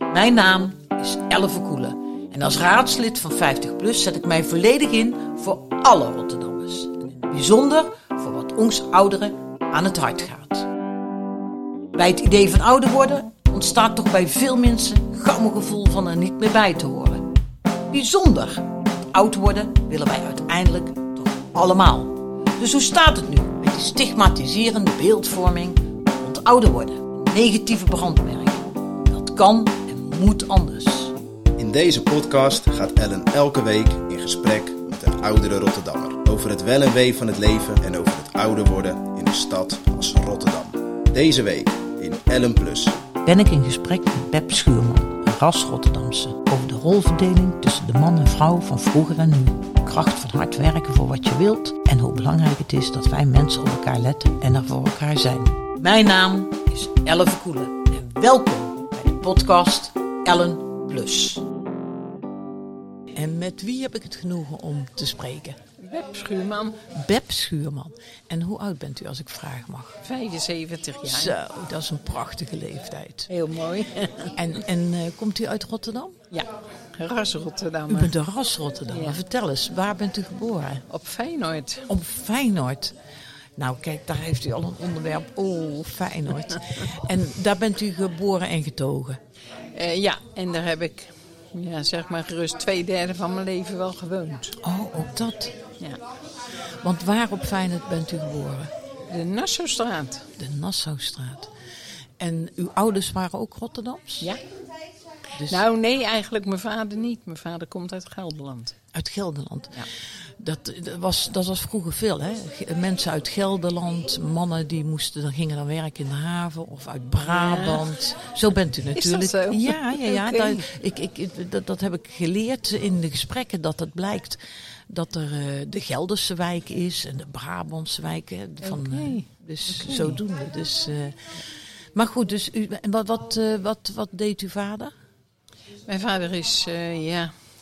Mijn naam is Elle Verkoelen en als raadslid van 50PLUS zet ik mij volledig in voor alle Rotterdammers. En in het bijzonder voor wat ons ouderen aan het hart gaat. Bij het idee van ouder worden ontstaat toch bij veel mensen gauw een gevoel van er niet meer bij te horen. Bijzonder, want oud worden willen wij uiteindelijk toch allemaal. Dus hoe staat het nu met die stigmatiserende beeldvorming rond ouder worden? Negatieve brandmerken. Dat kan en moet anders. In deze podcast gaat Ellen elke week in gesprek met een oudere Rotterdammer over het wel en wee van het leven en over het ouder worden in een stad als Rotterdam. Deze week in Ellen Plus. Ben ik in gesprek met Pep Schuurman, een ras Rotterdamse, over de rolverdeling tussen de man en vrouw van vroeger en nu. Kracht van hard werken voor wat je wilt en hoe belangrijk het is dat wij mensen op elkaar letten en er voor elkaar zijn. Mijn naam is Ellen Verkoelen en welkom bij de podcast Ellen Plus. En met wie heb ik het genoegen om te spreken? Web Schuurman, Beb Schuurman. En hoe oud bent u als ik vragen mag? 75 jaar. Zo, dat is een prachtige leeftijd. Heel mooi. En, en eh, komt u uit Rotterdam? ja, ras U Rotterdammer. bent een ras Rotterdammer. Ja. Vertel eens, waar bent u geboren? Op Feyenoord. Op Feyenoord. Nou, kijk, daar heeft u al een onderwerp. Oh, Feyenoord. en daar bent u geboren en getogen. Eh, ja, en daar heb ik ja, zeg maar gerust twee derde van mijn leven wel gewoond. Oh, ook dat. Ja. Want waar op Feyenoord bent u geboren? De Nassaustraat. De Nassaustraat. En uw ouders waren ook Rotterdams? Ja. Dus Nou nee, eigenlijk mijn vader niet. Mijn vader komt uit Gelderland. uit Gelderland. Ja. Dat, dat was, dat was vroeger veel, hè? G- Mensen uit Gelderland, mannen die moesten, dan gingen dan werken in de haven of uit Brabant. Zo bent u natuurlijk. zo? Ja, ja, ja. Oké. daar- ik, ik, ik- dat, dat heb ik geleerd in de gesprekken, dat het blijkt dat er eh, de Gelderse wijk is en de Brabantse wijk. Hè, van, eh, Oké. dus zodoende. Dus, eh, maar goed, dus u, en wat, wat, eh, wat, wat deed uw vader? Mijn vader is eh, ja,